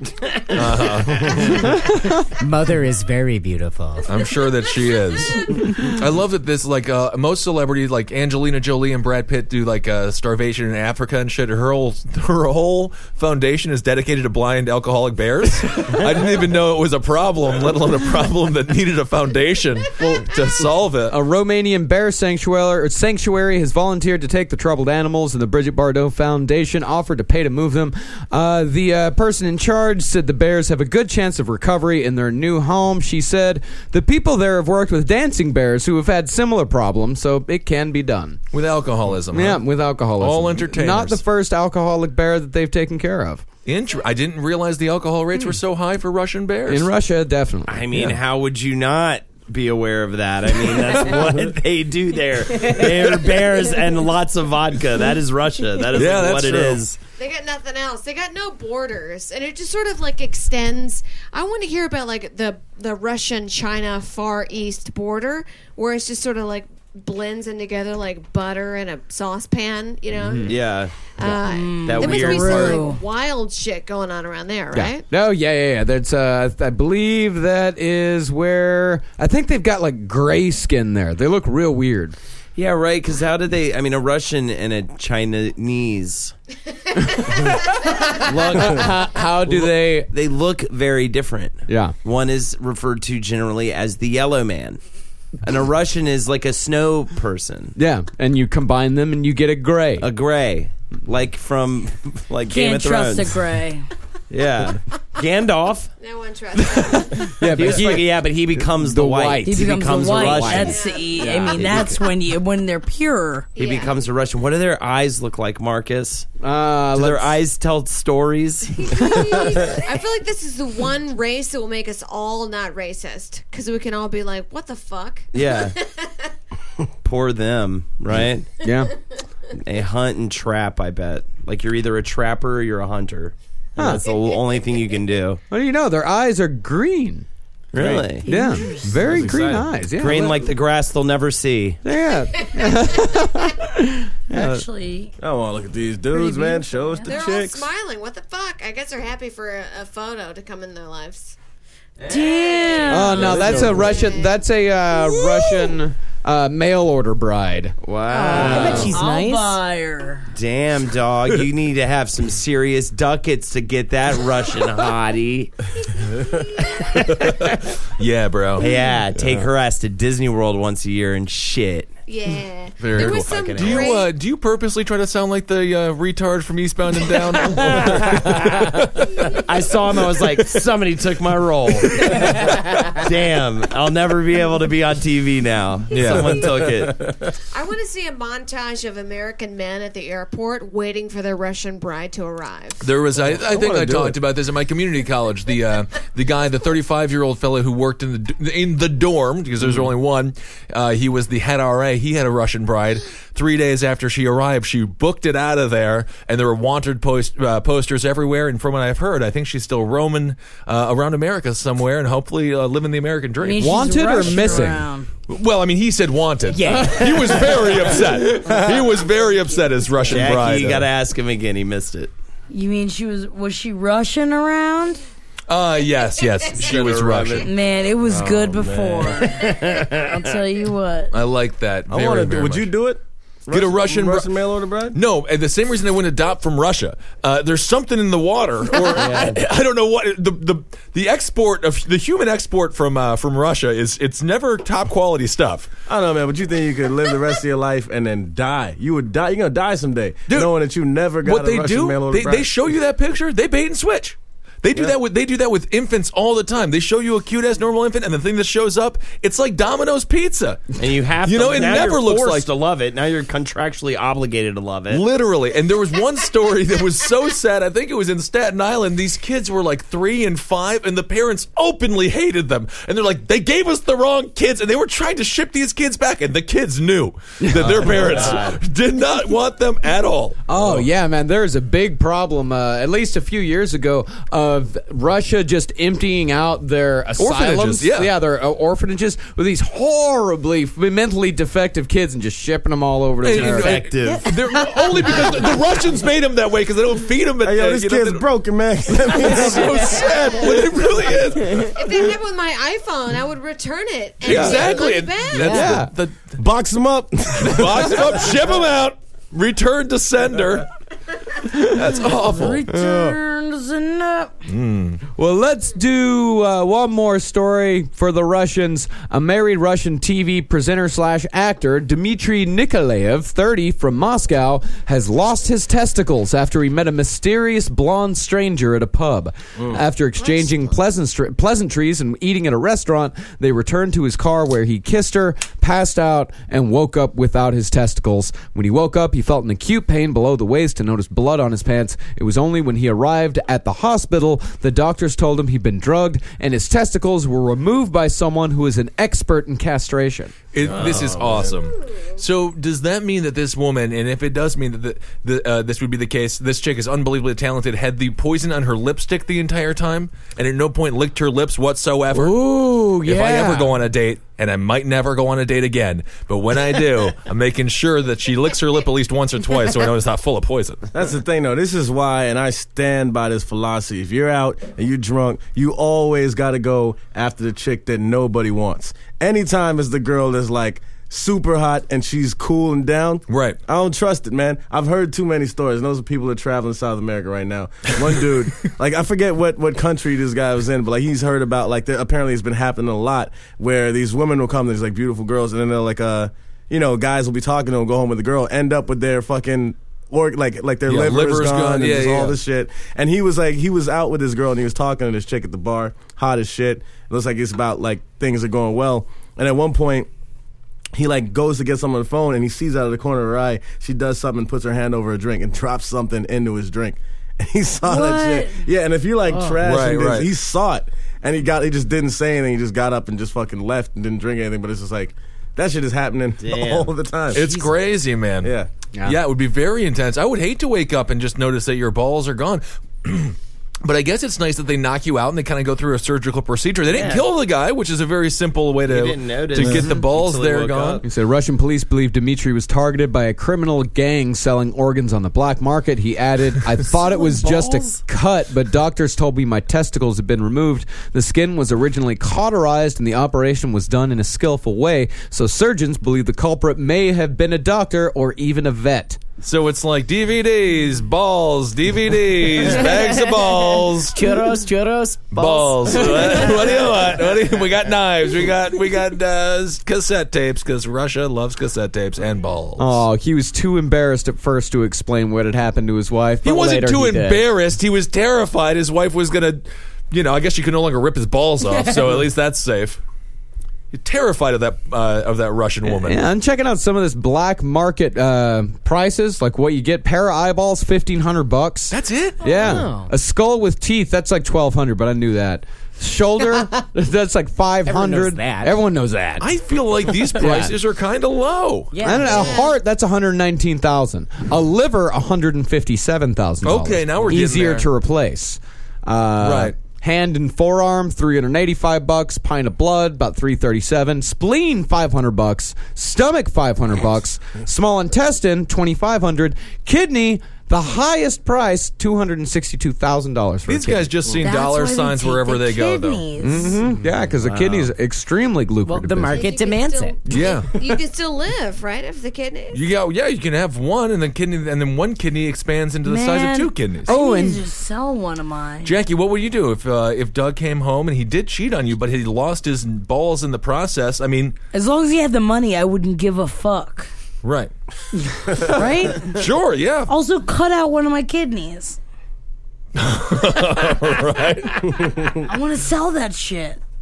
Mother is very beautiful. I'm sure that she is. I love that this like uh, most celebrities like Angelina Jolie and Brad Pitt do like uh, starvation in Africa and shit. Her whole her whole foundation is dedicated to blind alcoholic bears. I didn't even know it was a problem, let alone a problem that needed a foundation to solve it. Um, A Romanian bear sanctuary, or sanctuary has volunteered to take the troubled animals, and the Bridget Bardot Foundation offered to pay to move them. Uh, the uh, person in charge said the bears have a good chance of recovery in their new home. She said the people there have worked with dancing bears who have had similar problems, so it can be done. With alcoholism, Yeah, huh? with alcoholism. All entertainers. Not the first alcoholic bear that they've taken care of. Inter- I didn't realize the alcohol rates were so high for Russian bears. In Russia, definitely. I mean, how would you not be aware of that? I mean, that's what they do there. They're bears and lots of vodka. That is Russia. That is Yeah, that's what it true. is. They got nothing else. They got no borders, and it just sort of like extends. I want to hear about like the the Russian China Far East border, where it's just sort of like blends in together like butter in a saucepan. You know, Mm-hmm. Yeah. Mm. uh, That there must be weird some part. like, wild shit going on around there, Yeah. right? No, yeah, yeah, yeah. That's uh, I believe that is where I think they've got like gray skin there. They look real weird. Yeah, right. Because how did they? I mean, a Russian and a Chinese. look, how, do they? They look very different. Yeah. One is referred to generally as the yellow man, and a Russian is like a snow person. Yeah, and you combine them and you get a gray. A gray, like from like Game Can't of Thrones. trust a gray. Yeah, Gandalf. No one trusts. him. Yeah, but he, yeah, but he becomes the, white. He becomes, a a white. Russian. That's the, E. Yeah. I mean, He that's beca- when you when they're pure. He becomes a Russian. What do their eyes look like, Marcus? Uh, do their eyes tell stories? I feel like this is the one race that will make us all not racist because we can all be like, "What the fuck?" Yeah. Poor them, right? Yeah. They hunt and trap, I bet. Like you're either a trapper or you're a hunter. And Huh. That's the only thing you can do. What do you know? Their eyes are green. Really? Yeah. Very green eyes. Yeah. Green Look- like the grass they'll never see. Yeah. Actually, Oh, well, look at these dudes, man. Show us the They're chicks. all smiling. What the fuck? I guess they're happy for a, a photo to come in their lives. Oh no, that's a Russian. That's a uh, Russian uh, mail order bride. Wow. I bet she's I'll nice. buy her. Damn, dog. You need to have some serious ducats to get that Russian hottie. yeah, bro. Yeah, take her ass to Disney World once a year and shit. Yeah. Very There cool. was some do you great- uh, do you purposely try to sound like the uh, retard from Eastbound and Down? I saw him. I was like, somebody took my role. Damn, I'll never be able to be on TV now. Yeah. Someone took it. I want to see a montage of American men at the airport waiting for their Russian bride to arrive. There was, I, I think wanna I do it. talked about this at my community college. The uh, the guy, the 35 year old fellow who worked in the d- in the dorm because Mm-hmm. there's only one. Uh, he was the head RA. He had a Russian bride. Three days after she arrived, she booked it out of there, and there were wanted post, uh, posters everywhere. And from what I've heard, I think she's still roaming uh, around America somewhere, and hopefully uh, living the American I dream. mean, she's Wanted or Russian missing? around. Well, I mean, he said wanted. Yeah. he was very upset. He was very upset. His Russian bride. Jackie, you got to ask him again. He missed it. You mean she was was she Russian around? Uh, yes, yes, she was Russian. Man, it was good before. I'll tell you what. I like that. I Very, want to do very Would much. you do it? Get a Russian bri- Russian mail order bride? No, and the same reason I wouldn't adopt from Russia. Uh, there's something in the water, or I, I don't know what the, the the export of the human export from uh, from Russia is. It's never top quality stuff. I don't know, man, but you think you could live the rest of your life and then die? You would die. You're gonna die someday, knowing that you never got what a they Russian mail do, order they, bride. they show you that picture, they bait and switch. They do that with they do that with infants all the time. They show you a cute ass normal infant, and the thing that shows up, it's like Domino's pizza. And you have You to. know, it now never you're looks forced like- to love it. Now you're contractually obligated to love it. Literally. And there was one story that was so sad. I think it was in Staten Island. These kids were like three and five, and the parents openly hated them. And they're like, they gave us the wrong kids, and they were trying to ship these kids back. And the kids knew that their parents did not want them at all. Oh yeah, man. There is a big problem. Uh, at least a few years ago, of Russia just emptying out their asylums, Orphanages, yeah. their uh, orphanages with these horribly f- mentally defective kids and just shipping them all over to And- and- America. Effective. They're only because the, the Russians made them that way because they don't feed them. At, Hey, yo, uh, this you know, kid's they- broken, man. Let me It's so sad, but it really is. If that happened with my iPhone, I would return it. And Exactly. It would That's be back. Yeah. the, the, Box them up. Box them up, ship them out, return to sender. That's awful. Returns and up. Well, let's do uh, one more story for the Russians. A married Russian TV presenter slash actor, Dmitry Nikolaev, 30, from Moscow, has lost his testicles after he met a mysterious blonde stranger at a pub. After exchanging pleasantry- pleasantries and eating at a restaurant, they returned to his car where he kissed her, passed out, and woke up without his testicles. When he woke up, he felt an acute pain below the waist and noticed blood on his pants. It was only when he arrived at the hospital the doctors told him he'd been drugged and his testicles were removed by someone who is an expert in castration. It, this is awesome. So does that mean that this woman, and if it does mean that the, the, uh, this would be the case, this chick is unbelievably talented, had the poison on her lipstick the entire time, and at no point licked her lips whatsoever. Ooh, If I ever go on a date, and I might never go on a date again, but when I do, I'm making sure that she licks her lip at least once or twice so I know it's not full of poison. That's the thing, though. This is why, and I stand by this philosophy. If you're out and you're drunk, you always got to go after the chick that nobody wants. Anytime it's the girl that's like super hot and she's cool and down. Right. I don't trust it, man. I've heard too many stories. And those are people that are traveling South America right now. One dude, like I forget what what country this guy was in, but like he's heard about like there, apparently it's been happening a lot where these women will come, these like beautiful girls, and then they're like uh you know, guys will be talking to them, go home with a girl, end up with their fucking or like like their Yeah, liver liver's is gone, gone. and Yeah, just yeah. all this shit. And he was like, he was out with this girl and he was talking to this chick at the bar, hot as shit. looks like it's about like things are going well. And at one point, he like goes to get something on the phone and he sees out of the corner of her eye, she does something, puts her hand over a drink, and drops something into his drink. And he saw that What? shit. Yeah, and if you like Oh. trash, Right, and this- right. he saw it, and he got he just didn't say anything. He just got up and just fucking left and didn't drink anything. But it's just like that shit is happening all the time. It's crazy, man. Yeah. yeah, It would be very intense. I would hate to wake up and just notice that your balls are gone. But I guess it's nice that they knock you out and they kind of go through a surgical procedure. They didn't Yeah. kill the guy, which is a very simple way to, didn't notice. to get the balls Until he there woke gone. He said Russian police believe Dmitri was targeted by a criminal gang selling organs on the black market. He added, I thought it was just a cut, but doctors told me my testicles had been removed. The skin was originally cauterized and the operation was done in a skillful way, so surgeons believe the culprit may have been a doctor or even a vet. So it's like DVDs, balls, DVDs, bags of balls, churros, churros, balls. what, what do you want? What do you, we got knives. We got we got uh, cassette tapes because Russia loves cassette tapes and balls. Oh, he was too embarrassed at first to explain what had happened to his wife. He but wasn't later too he did. embarrassed. He was terrified his wife was gonna. You know, I guess you can no longer rip his balls off, so at least that's safe. You're terrified of that uh, of that Russian woman. Yeah, I'm checking out some of this black market uh, prices, like what you get. Pair of eyeballs, fifteen hundred bucks. That's it. Yeah, Wow. a skull with teeth, that's like twelve hundred, but I knew that. Shoulder, that's like five hundred. Everyone knows that. I feel like these Yeah. prices are kind of low. I don't know, a heart that's one hundred nineteen thousand. A liver one hundred and fifty-seven thousand. Okay, now we're getting easier there. to replace. Uh, Right. Hand and forearm, three hundred eighty-five bucks. Pint of blood, about three thirty-seven. Spleen, five hundred bucks. Stomach, five hundred bucks. Small intestine, twenty-five hundred. Kidney, the highest price, two hundred and sixty-two thousand dollars. These guys just seen That's dollar why they signs take wherever the they go, though. Mm-hmm. Yeah, because the Wow. kidney is extremely lucrative. the business. market demands it. Yeah. You can still live, right? If the kidney. You got yeah, you can have one and then kidney and then one kidney expands into the size of two kidneys. Oh, and just sell one of mine. Jackie, what would you do if uh, if Doug came home and he did cheat on you, but he lost his balls in the process? I mean, As long as he had the money, I wouldn't give a fuck. right, Right? Sure, yeah. Also, cut out one of my kidneys. right. I want to sell that shit.